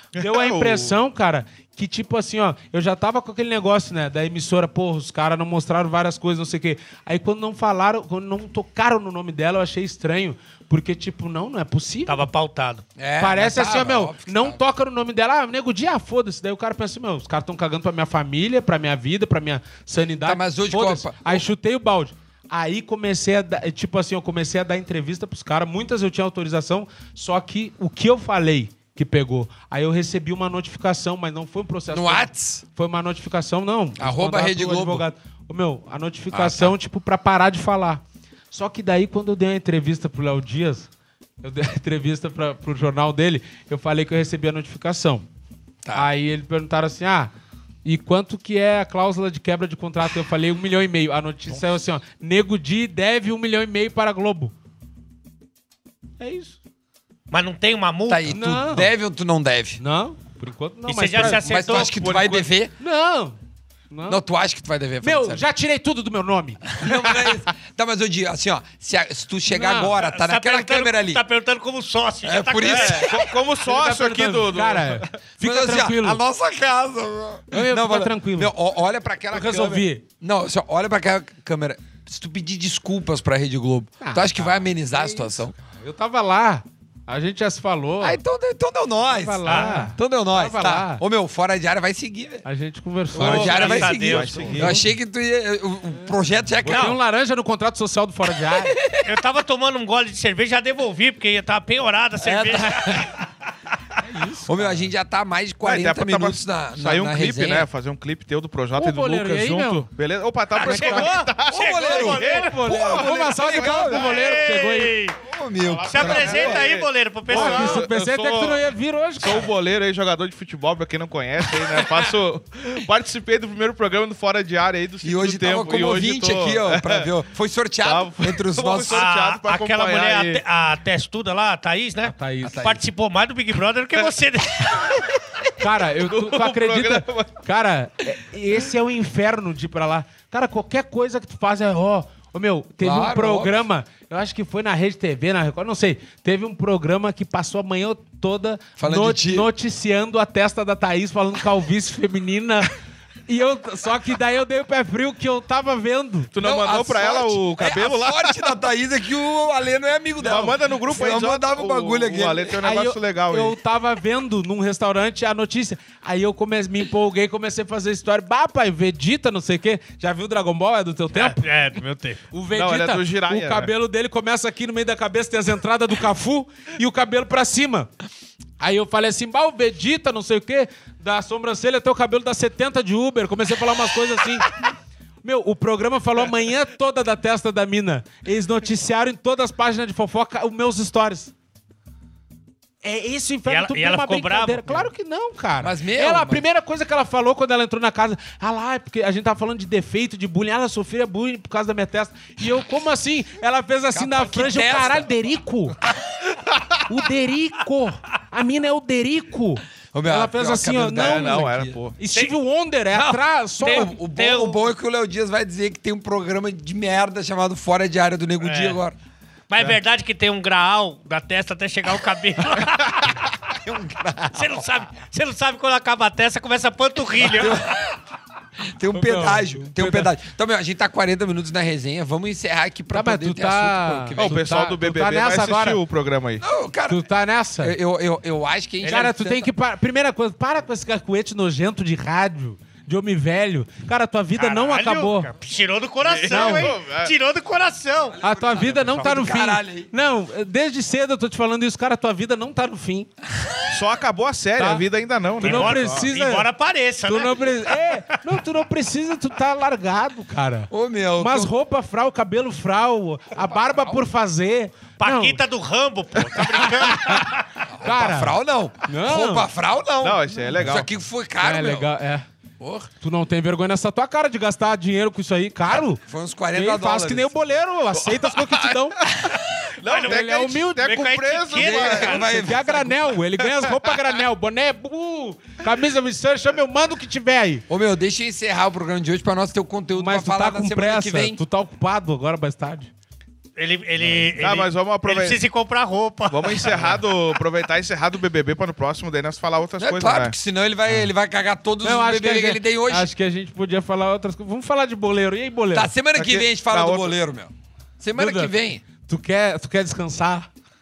Deu a impressão, cara, que tipo assim, ó, eu já tava com aquele negócio, né, da emissora, porra, os caras não mostraram várias coisas, não sei o quê. Aí quando não falaram, quando não tocaram no nome dela, eu achei estranho, porque tipo, não, não é possível. Tava pautado. É, Parece mas assim, ó, tava, meu, óbvio que tá. não tava. toca no nome dela, ah, nego dia, ah, foda-se. Daí o cara pensa assim, meu, os caras estão cagando pra minha família, pra minha vida, pra minha sanidade. Tá, mas hoje, Foda-se. Copa. Aí chutei o balde. Aí comecei a dar, tipo assim, eu comecei a dar entrevista pros caras, muitas eu tinha autorização, só que o que eu falei que pegou. Aí eu recebi uma notificação, mas não foi um processo. No foi- Whats? Foi uma notificação, não. eles Arroba mandaram Rede pro Globo. advogado. Ô, meu, a notificação, tipo, pra parar de falar. Só que daí, quando eu dei a entrevista pro Léo Dias, eu dei a entrevista pra, pro jornal dele, eu falei que eu recebi a notificação. Tá. Aí ele perguntaram assim, ah, e quanto que é a cláusula de quebra de contrato? Eu falei um milhão e meio. A notícia saiu assim, ó, Nego Di deve um milhão e meio para a Globo. É isso. Mas não tem uma multa? Tá aí, tu Não. deve ou tu não deve? Não, por enquanto não. E mas você já pra- se Mas tu acertou? acha que tu por vai enquanto? dever? Não, não. Não, tu acha que tu vai dever. falando Meu, sério. já tirei tudo do meu nome. Não, mas é isso. Tá, mas eu digo, assim, ó, se, a- se tu chegar Não, agora, Você tá naquela perguntando- câmera ali. Tá perguntando como sócio. já É, tá por claro. isso. Co- Como sócio aqui do. do- Cara, fica Mas, assim, ó, tranquilo. a nossa casa. mano. Eu ia ficar mano, tranquilo. meu, ó- olha pra aquela Eu resolvi. câmera. Não, assim, ó, olha pra aquela câmera. Se tu pedir desculpas pra Rede Globo, Ah, tu acha que vai amenizar a situação? Eu tava lá. A gente já se falou. Ah, então, deu- então deu nós. Tava lá. Então deu nós, Tava tá? lá. Ô, meu, fora de área vai seguir, velho. A gente conversou. Fora Ô, de área vai graças a seguir. Deus. Eu achei que tu ia... O, o projeto já é Tem um laranja no contrato social do Fora de Área. Eu tava tomando um gole de cerveja, já devolvi, porque ia tava penhorada a cerveja. um Ô, meu, a gente já tá há mais de Ah, até 40 pra- minutos tava- na, na Saiu um na clipe, resenha. né? Fazer um clipe teu do Projota Ô, e do boleiro, Lucas e aí, junto. meu? Beleza? Opa, Ah, tá pra chegou? Ô, goleiro! goleiro! Pô, Vamos goleiro, assar tá de carro legal. do goleiro que chegou aí. Ei, Ô, meu. Se apresenta aí, boleiro, pro Pô, pessoal. Ah, Olá. isso, eu pensei até sou- que tu não ia vir hoje, Sou o cara. boleiro aí, jogador de futebol, pra quem não conhece aí, né? Faço. Participei do primeiro programa do Fora de Área aí do E Segundo hoje tempo. tava como ouvinte tô- aqui, ó, pra ver. ó. Foi sorteado Tava- entre os Foi nossos. sorteado. sorteado pra A- aquela acompanhar mulher, a, aí. te- a testuda lá, a Thaís, né? Thaís. A Thaís. Participou mais do Big Brother do que você. né? Cara, eu, tu, tu No acredita? programa. Cara, é- esse é o inferno de ir pra lá. Cara, qualquer coisa que tu faz é ó. Ô, meu, teve Claro, um programa, eu acho que foi na Rede TV, na Record, não sei. Teve um programa que passou a manhã toda Falando de ti. noticiando a testa da Thaís, falando calvície feminina. E eu, só que daí eu dei o pé frio que eu tava vendo. Tu não, mandou a pra ela sorte- o cabelo é, lá? A sorte da Thaís é que o Alê não é amigo dela. Mas manda no grupo aí, Ela só- mandava o bagulho aqui. O Ale tem um Aí negócio eu, legal Eu aí. tava vendo num restaurante a notícia. Aí eu comecei, me empolguei, comecei a fazer história. Bah, pai, Vegeta, não sei o quê. Já viu Dragon Ball? É do teu tempo? É, do meu tempo. O Não, ele Vegeta, é do Jiraiya, né? o cabelo dele começa aqui no meio da cabeça, tem as entradas do Cafu e o cabelo pra cima. Aí eu falei assim, bah, o Vegeta, não sei o quê, da sobrancelha até o cabelo da 70 de Uber. Comecei a falar umas coisas assim. Meu, o programa falou amanhã toda da testa da mina. Eles noticiaram em todas as páginas de fofoca os meus stories. É isso, E inferno. ela- tu e tem ela uma ficou brava? brincadeira. Claro que não, cara. Mas, meu, Ela, a mas- primeira coisa que ela falou quando ela entrou na casa, ah lá, é porque a gente tava falando de defeito, de bullying, Ah, ela sofria bullying por causa da minha testa. E eu, como assim? Ela fez assim na que franja, eu, testa? caralho, Derico! O Derico! A mina é o Derico! Ô, meu, ela a- fez a assim, cabelo ó, não, dela É, não, aqui. era, pô. Steve Wonder, é atrás, só... tem- O bom, Tem o o- um bom é que o Léo Dias vai dizer que tem um programa de merda chamado Fora de Área do Nego É. Dia agora. Mas é verdade que tem um graal da testa até chegar o cabelo. Você não sabe, você não sabe quando acaba a testa, começa a panturrilha. Tem um pedágio, tem um pedágio. Então, meu, a gente tá 40 minutos na resenha, vamos encerrar aqui pra Tá, mas poder tu ter tá- assunto. pô, que Ó, vem. o pessoal tá- do tu tá BBB vai nessa assistir agora? o programa aí. Não, cara, Tu tá nessa? eu, eu, eu, eu acho que a gente... Cara, tu tem que... Par... Primeira coisa, para com esse cacuete nojento de rádio, de homem velho. Cara, tua vida não Caralho, acabou. cara. Tirou do coração, Não. hein? Tirou do coração. A tua vida não tá no fim. caralho aí. Não, desde cedo eu tô te falando isso, cara. A tua vida não tá no fim. Só acabou a série, Tá. a vida ainda não, né? não Ó, precisa- Embora apareça, Tu né? não precisa. É, não, tu não precisa, tu tá largado, cara. Ô, meu... Mas tu- roupa fral, cabelo fral, a barba por fazer. Paquita do Rambo, pô. Tá brincando? não, Roupa cara. fral, não. Não. Roupa fral, não. Não, isso aí é legal. Isso aqui foi caro, é meu. legal, é. Porra, Tu não tem vergonha nessa tua cara de gastar dinheiro com isso aí, caro? foi uns Quem 40 faz dólares. que nem o boleiro, aceita as coisas que te dão. Não, Mas não- até que ele é a gente- humilde. até Vem com com a preso, né? etiqueta, né? mano. cara. Vai- Você vê a granel, ele ganha as roupas a granel, boné, bu, camisa, mistura, chama, eu mando o que tiver aí. Ô, meu, deixa eu encerrar o programa de hoje pra nós ter o conteúdo Mas tu pra falar tá na com semana que pressa, vem. tu tá ocupado agora mais tarde. Ele, ele, Tá, ele- mas vamos aproveitar. Ele precisa ir comprar roupa. Vamos encerrar do, aproveitar e encerrar do BBB para no próximo, daí nós falar outras É coisas, claro, né? porque senão ele vai, ele vai cagar todos Ah. Não, os acho bebês que, a que, gente, ele tem hoje. acho que é. a gente podia falar outras coisas. Vamos falar de boleiro. E aí, boleiro? Tá, semana que Aqui, vem a gente fala na do outra. goleiro, meu. Semana Duda. que vem. Tu quer, tu quer descansar?